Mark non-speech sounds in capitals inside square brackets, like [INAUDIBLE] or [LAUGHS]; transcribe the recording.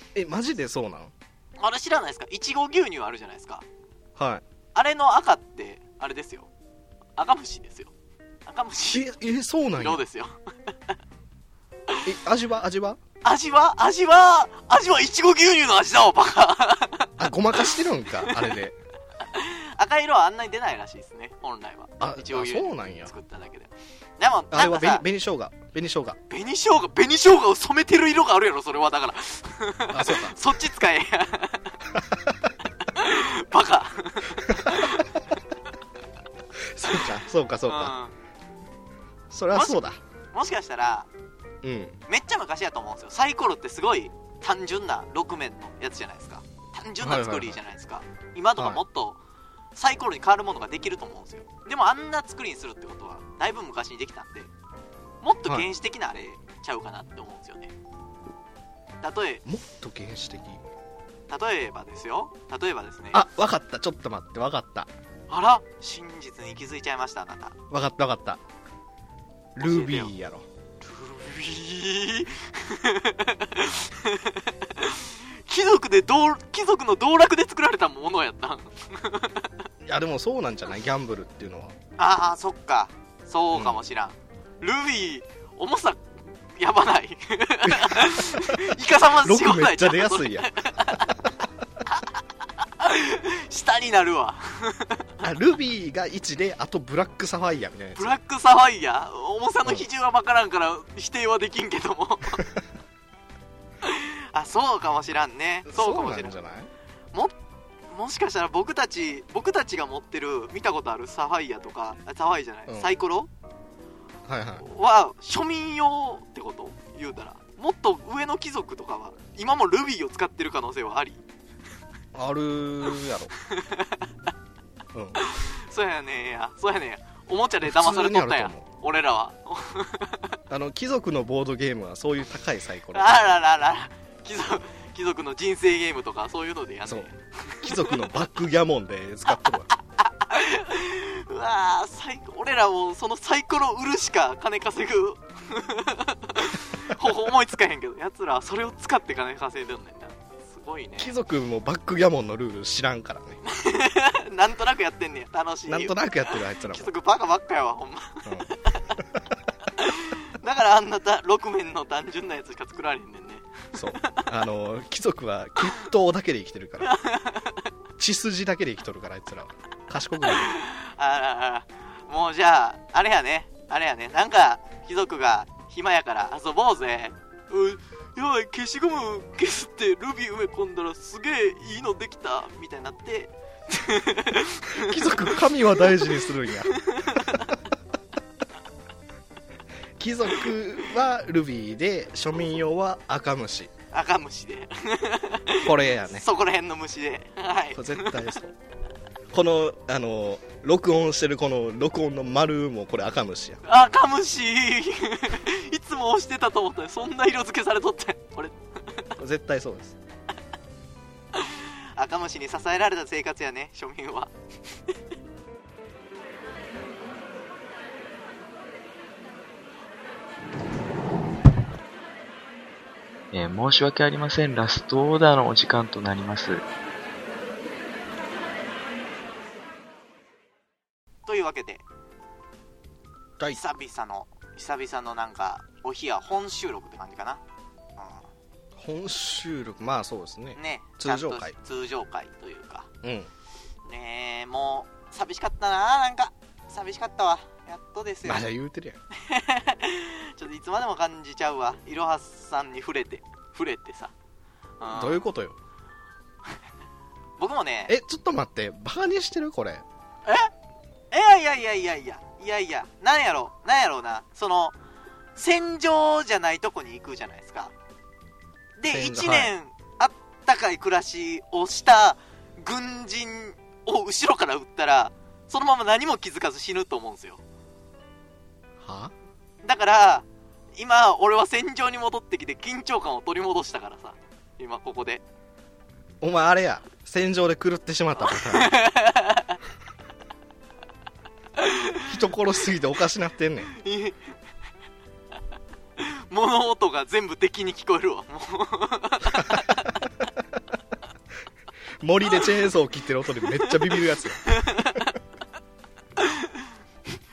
えマジでそうなのあれ知らないですかいちご牛乳あるじゃないですかはあれの赤ってあれですよ赤虫ですよ赤い虫ええそうなんや色ですよえ味は味は味は味は味はいちご牛乳の味だわバカあごまかしてるんかあれで赤色はあんなに出ないらしいですね本来はあいちご牛乳あそうなんや作っただけででもあなれんかは紅さ紅生姜紅生姜紅生姜紅生姜を染めてる色があるやろそれはだからあそうかそっち [LAUGHS] 使えバカそうかそうかそうかそれはそうだうんもしかしたらうんめっちゃ昔やと思うんですよサイコロってすごい単純な6面のやつじゃないですか単純な作りじゃないですか、今とかもっとサイコロに変わるものができると思うんですよでもあんな作りにするってことはだいぶ昔にできたんでもっと原始的なあれちゃうかなって思うんですよね、例えもっと原始的例えばですよ例えばですねあわかったちょっと待ってわかったあら真実に気づいちゃいましたあなたわかったわかったルビーやろうぃー [LAUGHS] 貴族で道貴族の道楽で作られたものやったんいやでもそうなんじゃないギャンブルっていうのはああそっかそうかもしらん、ルビー重さやばない [LAUGHS] イカサマ仕6事めっちゃ出やいすいやん下になるわあルビーが1であとブラックサファイアみたいなやつブラックサファイア重さの比重は分からんから否定はできんけども [LAUGHS] あそうかもしらんねそうかもしならんんじゃないもしかしたら僕たち僕たちが持ってる見たことあるサファイアとかあサファイアじゃない、うんサイコロはいはいは庶民用ってこと言うたらもっと上の貴族とかは今もルビーを使ってる可能性はありあるやろ、うん、そうやねんやそうやねんやおもちゃで騙されとったん普通にあるやと思俺らはあの貴族のボードゲームはそういう高いサイコあロらららら貴族貴族の人生ゲームとかそういうのでやんそねうん貴族のバックギャモンで使っと [LAUGHS] るわうわーサイ俺らもそのサイコロ売るしか金稼ぐ方法 [LAUGHS] 思いつかへんけどやつらはそれを使って金稼いでんねんなすごいね貴族もバックギャモンのルール知らんからねなんとなくやってんねん楽しいなんとなくやってるあいつらも [LAUGHS] 貴、族バカばっかやわほんまうんだからあんなた6面の単純なやつしか作られへんねんねそうあの貴族は血統だけで生きてるから血筋だけで生きとるからあいつらは賢くないあらあらもうじゃああれやねあれやねなんか貴族が暇やから遊ぼうぜうやばい消しゴム消すってルビー埋め込んだらすげえいいのできたみたいになって貴族神は大事にするんや [LAUGHS] 貴族はルビーで庶民用は赤虫赤虫で、これやねそこら辺の虫ではいこれ絶対そうこのあの録音してるこの録音の丸もこれ赤虫や赤虫 [LAUGHS] いつも押してたと思ったよそんな色付けされとって俺これ絶対そうです赤虫に支えられた生活やね庶民はえー申し訳ありません。ラストオーダーのお時間となります。というわけではい久々の久々のなんかお日や本収録って感じかな、本収録まあそうですねうん、ね通常会ちゃんと通常会というかうんねえもう寂しかったななんか寂しかったわやっとですよ、まだ言うてるやんちょっといつまでも感じちゃうわいろはさんに触れて触れてさ、うんどういうことよ僕もねえちょっと待ってバカにしてるこれいやいやいやいやいやいやいやなんやろなんやろうなその戦場じゃないとこに行くじゃないですかで戦場1年あったかい暮らしをした軍人を後ろから撃ったらそのまま何も気づかず死ぬと思うんですよはだから今俺は戦場に戻ってきて緊張感を取り戻したからさ今ここでお前あれや戦場で狂ってしまったと [LAUGHS] か人殺しすぎておかしなってんねんいい [LAUGHS] 物音が全部敵に聞こえるわもう森でチェーンソーを切ってる音でめっちゃビビるやつや